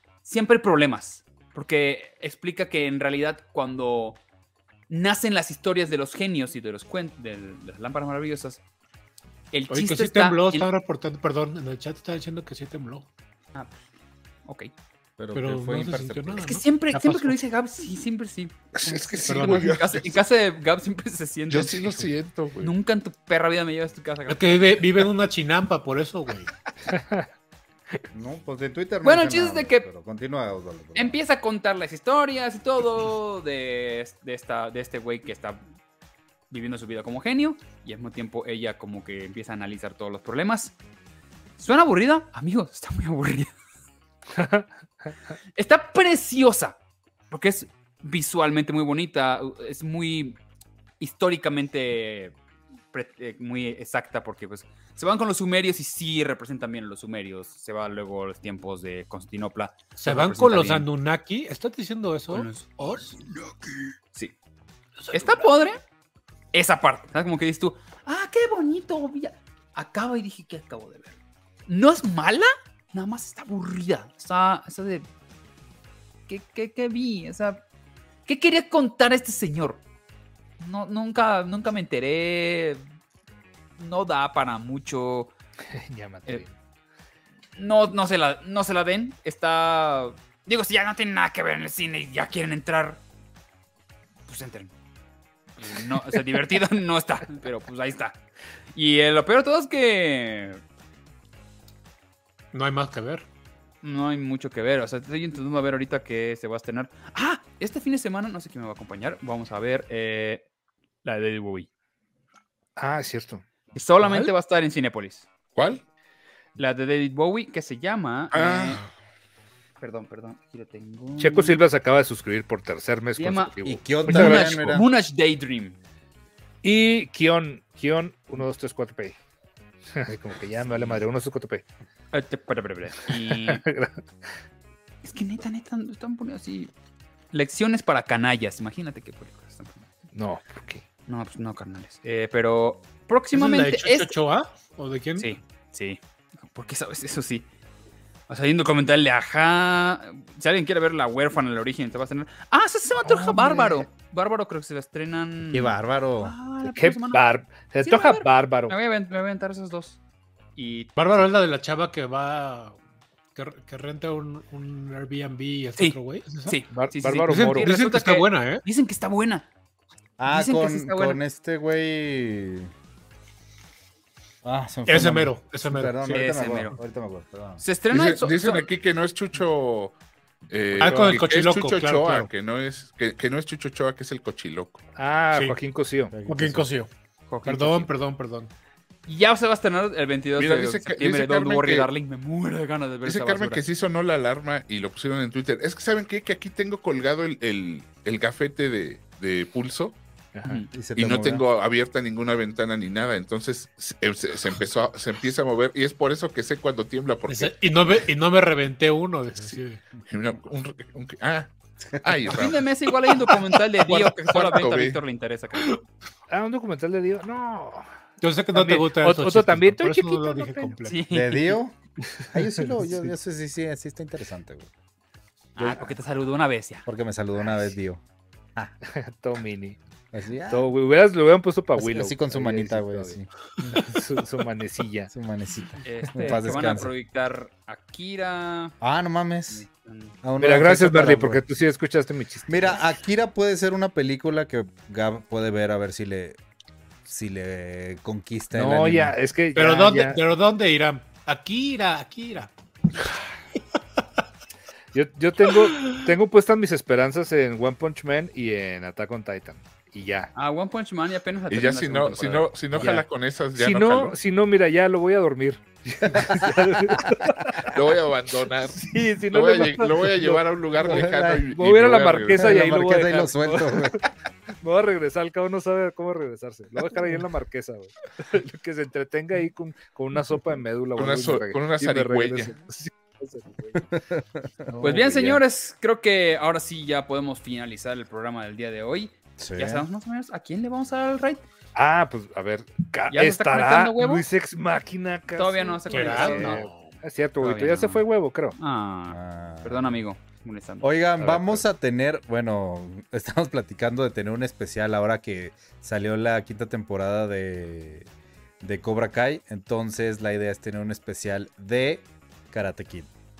siempre hay problemas. Porque explica que en realidad cuando nacen las historias de los genios y de, los cuen- de las lámparas maravillosas, el Oye, chiste que sí está... tembló, en- estaba reportando, perdón, en el chat está diciendo que sí tembló. Ok. Pero, Pero que fue no se sintió imperceptible. nada, Es que ¿no? siempre, Ya siempre pasó. que lo dice Gab, sí, siempre sí. Es que sí, Perdón, güey, En casa, en casa de Gab siempre se siente. Yo así, sí lo güey. siento, güey. Nunca en tu perra vida me llevas a tu casa, Es Gab. que vive, vive en una chinampa, por eso, güey. No, pues de Twitter no Bueno, el dice chiste nada, es de que- Pero continúa, Osvaldo. por favor. Empieza a contar las historias y todo de, de esta, de este güey que está viviendo su vida como genio y al mismo tiempo ella como que empieza a analizar todos los problemas. ¿Suena aburrida? Amigos, está muy aburrida. está preciosa porque es visualmente muy bonita, es muy históricamente pre- eh, muy exacta porque pues se van con los sumerios y sí representan bien los sumerios, se va luego a los tiempos de Constantinopla Se Lo van representa con los bien. Anunnaki. ¿Estás diciendo eso? Con los Oz? Sí. Está podre Pues, esa parte. ¿Sabes? Como que dices tú, ah, qué bonito. vi- Acaba y dije, ¿qué acabo de ver? No es mala, nada más está aburrida. Está, está de. ¿Qué, qué, qué vi? O sea, ¿qué quería contar este señor? No, nunca, nunca me enteré. No da para mucho. Llámate. Eh, no, no, se la, no se la den. Está. Digo, si ya no tienen nada que ver en el cine y ya quieren entrar, pues entren. No, o sea, divertido no está, pero pues ahí está. Y eh, lo peor de todo es que No hay más que ver. no hay mucho que ver. O sea, estoy intentando ver ahorita que se va a estrenar. ¡Ah! Este fin de semana, no sé quién me va a acompañar. Vamos a ver eh, la de Bowie. Ah, es cierto. Solamente ¿Cuál? va a estar en Cinepolis. ¿Cuál? La de David Bowie, que se llama. Ah. eh, perdón, perdón. Aquí lo tengo. Checo Silva se acaba de suscribir por tercer mes Se llama Y consecutivo. Kion Muchas también, gracias, mira. Moonage Daydream. Y Kion, Kion, 1, 2, 3, 4, P. Como que ya me vale madre, 1, 2, 3, 4, P. Ah, te- para, para, para. Y- es que neta, neta, lo están poniendo así. Lecciones para canallas. Imagínate qué película están poniendo. No, ¿por qué? No, pues no, carnales. Eh, pero ¿Esa ¿Es la de próximamente. Chocho este- Ochoa? ¿O de quién? Sí, sí. ¿Por qué sabes eso? Sí. O sea, hay un documental de ajá. Si alguien quiere ver La Huérfana, el origen, te vas a tener. Ah, se se llama Troja Hombre. Bárbaro. Bárbaro creo que se la estrenan. Qué bárbaro. Ah, la Qué próxima semana. bar... Se Sí, lo voy a antoja ver. bárbaro. Me voy, a, avent- me voy a aventar esos dos. Y Bárbaro es la de la chava que va. que, que renta un, un Airbnb y este Sí, otro güey. ¿es esa? sí, Bar- sí, Pues sí, sí. Bárbaro Dicen, Moro. Y dicen que resulta está que- buena, ¿eh? Dicen que está buena. Ah, Dicen que con, sí está con buena. este güey. Ah, se me fue el Ese nombre. mero, ese mero. Perdón, Sí, ahorita, ese me acuerdo, mero. ahorita me acuerdo. perdón. Se estrena. Dicen, so- dicen so- aquí que no es Chucho. eh, Ah, con el que cochiloco, Es Chucho claro, Ochoa, claro. que no es, que, que no es Chucho Ochoa, que es el cochiloco. Ah, Sí. Joaquín Cosío. Joaquín Cosío. Joaquín Perdón, Cosío. perdón, perdón. Ya se va a estrenar el 22 Mira, de dice que- septiembre. dice Don't Carmen worry, que- darling. Me muero de ganas de ver Dice esa Carmen basura. que sí sonó la alarma y lo pusieron en Twitter. Es que saben qué? que aquí tengo colgado el, el- el gafete de, de pulso Ajá. Ujú. se te y no movió. tengo abierta ninguna ventana ni nada. Entonces se, em, se- se empezó a- se empieza a mover y es por eso que sé cuando tiembla. Porque Ese- y, no me, y no me reventé uno. de- sí. Mira, un- un- ah, ay, A Rafa. fin de mes igual hay un documental de Dio que Cuarto solamente a B. Víctor le interesa. creo. Ah, un documental de Dios. No. Yo sé que no También, te gusta otro- eso. otro también, Por estoy eso no lo chiquito, no dije tengo. completo. Sí. ¿De Dio? Ah, yo sí lo, yo, yo sí, sí, sí, sí está interesante, güey. Ah, porque te saludó una vez ya. Porque me saludó una vez Dio. Todo mini. Así, ah, Todo, güey. Hubieras, lo hubieran puesto para así- Willow. así con su Ahí, manita, sí, güey, todavía. así. Su, su manecilla. Su manecita. Este, paz que van a descanse. proyectar Akira. Ah, no mames. Aún no Mira, la gracias, fecha para Barry, ver. porque tú sí escuchaste mi chiste. Mira, Akira puede ser una película que Gab puede ver a ver si le si le conquista el No, anime. ya, es que. Pero, ya, ¿dónde, ya. pero ¿dónde irán? Akira, Akira. Yo, yo tengo, tengo puestas mis esperanzas en One Punch Man y en Attack on Titan. Y ya. Ah, One Punch Man y apenas la Y ya termina si la segunda no, si no, si no Ya. jala con esas, ya Si no, no, jaló. si no, mira, ya lo voy a dormir. Lo voy a abandonar. Sí, si Lo no, voy, a, le lle- lo voy a llevar a un lugar Lo- lejano. y- y voy a ir a me la voy regresar. marquesa Esa y la ahí lo voy a marquesa ahí dejar. lo suelto, güey. me voy a regresar, al cabo no sabe cómo regresarse. Lo voy a dejar ahí en la marquesa, güey. que se entretenga ahí con, con una sopa de médula. o Con una algo y so- me reg- con una y me zarigüeya. regreso. Sí, una zarigüeya. No, oh, Pues bien, güey, ya. señores, creo que ahora sí ya podemos finalizar el programa del día de hoy. Sí. Ya sabemos más o menos a quién le vamos a dar el raid. Ah, pues a ver, ca- ¿Ya se está estará conectando, huevo? Luis Ex Máquina. casi? Todavía no se ¿Será? Sí. conectado. No. Es cierto, güey, Todavía ya no. se fue huevo, creo. Ah. Ah, perdón, amigo. molestando. Oigan, A ver, vamos a tener, bueno, estamos platicando de tener un especial ahora que salió la quinta temporada de, de Cobra Kai. Entonces la idea es tener un especial de Karate Kid.